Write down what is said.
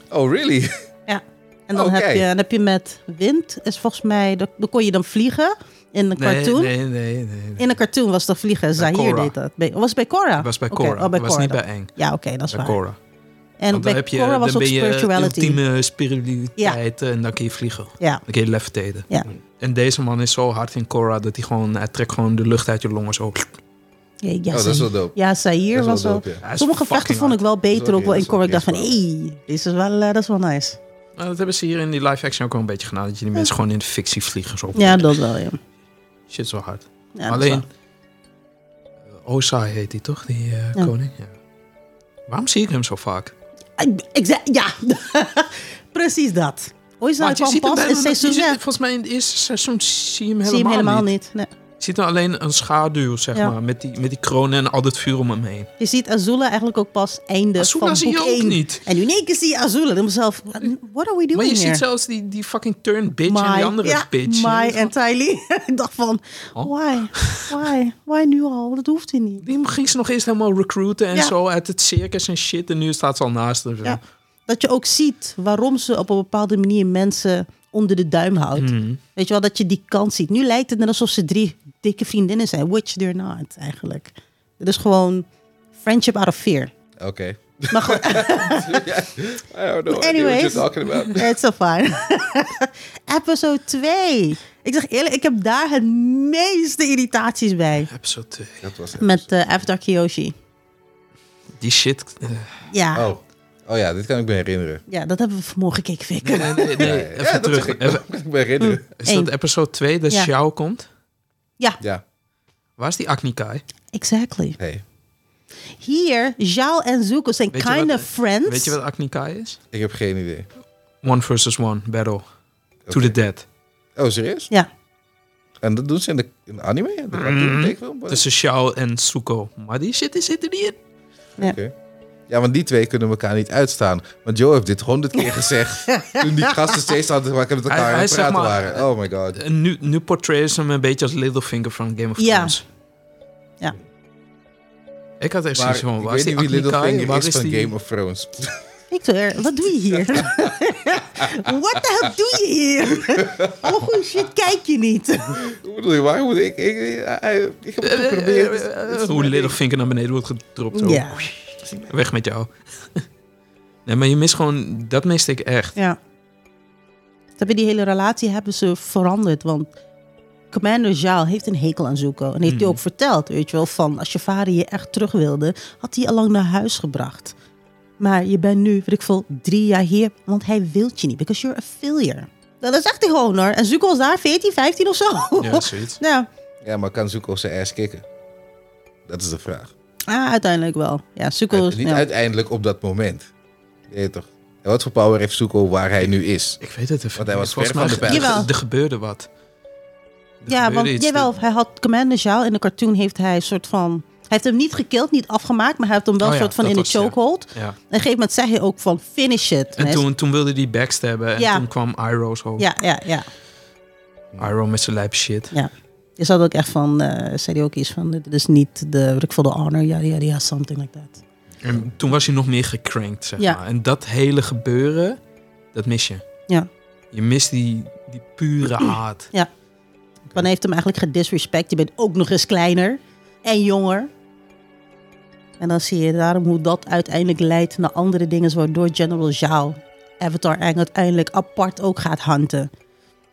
Oh, really? Ja. En dan, Oh, heb, kijk. je, dan heb je met wind, is volgens mij, dan, dan kon je dan vliegen in een Nee, cartoon. nee, nee, nee. nee. In een cartoon was dat vliegen. Zahir Cora. deed dat. Bij, was het bij Cora? Het was bij Oké, Cora. oh, bij was Cora niet dan. bij Eng. Ja, oké, dat is Bij waar. Cora. Want En dan bij heb je, Cora was dan ook ben je spirituality. ultieme spiritualiteit eh, en dan kun je vliegen. Ja, Dan kun je levitaten. Ja. En deze man is zo hard in Cora dat hij gewoon, hij trekt gewoon de lucht uit je longen zo. ja, ja, Oh, dat is wel dope. ja Zahir Dat was is wel wel... dope, ja. Hij is Sommige vechten fucking vond ik wel beter ook ook wel in eerst- Cora. Ik dacht eerst van, hé, dit is wel, eh, dat is wel nice. hard. Nou, dat hebben ze hier in die live action ook wel een beetje gedaan. Dat je die mensen gewoon in de fictie vliegen. Zo. Ja, dat wel, ja. Shit, zo hard. Ja, dat Alleen, wel. eh, Osai heet hij toch, die eh, Ja. koning? Ja. Waarom zie ik hem zo vaak? Ik- ik zei- ja, precies dat. Ooit zou Want je kwam ziet hem pas bijna- in seizoen je ziet- 6. Volgens mij in het eerste seizoen zie je hem Zie je hem helemaal, helemaal niet. niet. Nee. Je ziet hem alleen een schaduw, zeg Ja. maar. Met die, met die kroon en al dat vuur om hem heen. Je ziet Azula eigenlijk ook pas einde Azula van zie boek je ook 1. niet. En in één keer zie je Azula. Dan mezelf, what are we doing Maar je here? ziet zelfs die, die fucking turn bitch en Mai- die andere ja, bitch. Mai en Tylee. ik dacht van, Oh. why? Why? Why nu al? Dat hoeft hij niet. Die ging ze nog eerst helemaal recruiten en Ja. zo uit het circus en shit. En nu staat ze al naast hem. Ja. Dat je ook ziet waarom ze op een bepaalde manier mensen onder de duim houdt. Weet je wel, dat je die kant ziet. Nu lijkt het net alsof ze drie dikke vriendinnen zijn. Which they're not, eigenlijk. Het is gewoon friendship out of fear. Oké. Maar goed, I don't know what you're Anyways. talking about. It's so fun. Episode 2. Ik zeg eerlijk, ik heb daar het meeste irritaties bij. Episode 2. Dat was het. Met eh Avatar Kyoshi. Die shit. eh, Ja. Oh. oh ja, dit kan ik me herinneren. ja, dat hebben we vanmorgen gekeken, Fik. nee, nee, nee, Ja, even dat terug. zeg Ik, Even- dat kan ik me herinneren. is dat Eén. episode 2 dat Ja. Xiao komt? Ja. Waar is die Aknikai? Exactly. Hey, Hier, Zhao en Zuko zijn Weet je kind wat- of friends. Weet je wat Aknikai is? ik heb geen idee. One versus one battle. To Oké. the dead. Oh, serieus? Ja, En dat doen ze in de, in de anime? In de Mm-hmm. cartoontekenfilm? Tussen Xiao en Suko. Maar die shit die zit er niet in. Oké. Ja, want die twee kunnen elkaar niet uitstaan. Want Joe heeft dit honderd keer gezegd. toen die gasten steeds aan het maken met elkaar Hij- aan hij het is, praten zeg maar, Eh, waren. Oh my god. En nu, nu portrayen ze hem een beetje als Littlefinger van Game of Ja. Thrones. Ja. Ik had echt Maar zoiets van, ik waar is weet die niet wie Aknikai? Littlefinger Waar is, is van die... Game of Thrones. Victor, wat doe je hier? What the hell doe je hier? Alle goede shit kijk je niet. Hoe bedoel je, waarom moet ik... Ik, ik, ik heb Eh, het geprobeerd. Het is- het Hoe is mijn ding. Littlefinger naar beneden wordt gedropt. ook. Ja. Weg met jou. nee, maar je mist gewoon... Dat miste ik echt. Ja. Ze hebben die hele relatie hebben ze veranderd. Want Commander Zhaal heeft een hekel aan Zuko. En heeft hij ook verteld, weet je wel, van als je vader je echt terug wilde, had hij je allang naar huis gebracht. Maar je bent nu, weet ik veel, drie jaar hier, want hij wil je niet. Because you're a failure. Nou, dat zegt hij gewoon hoor. En Zuko was daar 14, 15 of zo. Ja, zoiets. Nou, Ja, maar kan Zuko zijn ass kicken? Dat is de vraag. ah, uiteindelijk wel. Ja, Zuko is... Uit- niet ja. uiteindelijk op dat moment. Je weet toch. En wat voor power heeft Zuko waar hij nu is? Ik weet het even. Want hij was niet. Volgens ver van mij ge- de pijl. Jawel. Er gebeurde wat. Er Ja, gebeurde want iets. jawel, hij had Commander Zhaal in de cartoon heeft hij een soort van... Hij heeft hem niet gekild, niet afgemaakt, maar hij heeft hem wel Oh ja, een soort van dat in de was het, ja. chokehold. En Ja. op een gegeven moment zei hij ook van finish it. En hij is- toen, toen wilde hij backstabben. En Ja. toen kwam Iroh zo. Ja, ja, ja, Iroh met zijn lijp shit. ja. Je zat ook echt van, eh zei hij ook iets van, dit is niet de, weet ik veel, de honor, ja, ja, ja, something like that. En toen was hij nog meer gekrankt, zeg Ja. maar. En dat hele gebeuren, dat mis je. Ja. Je mist die, die pure haat. Want hij heeft hem eigenlijk gedisrespect. Je bent ook nog eens kleiner en jonger. En dan zie je daarom hoe dat uiteindelijk leidt naar andere dingen, waardoor General Zhao Avatar Aang uiteindelijk apart ook gaat hunten.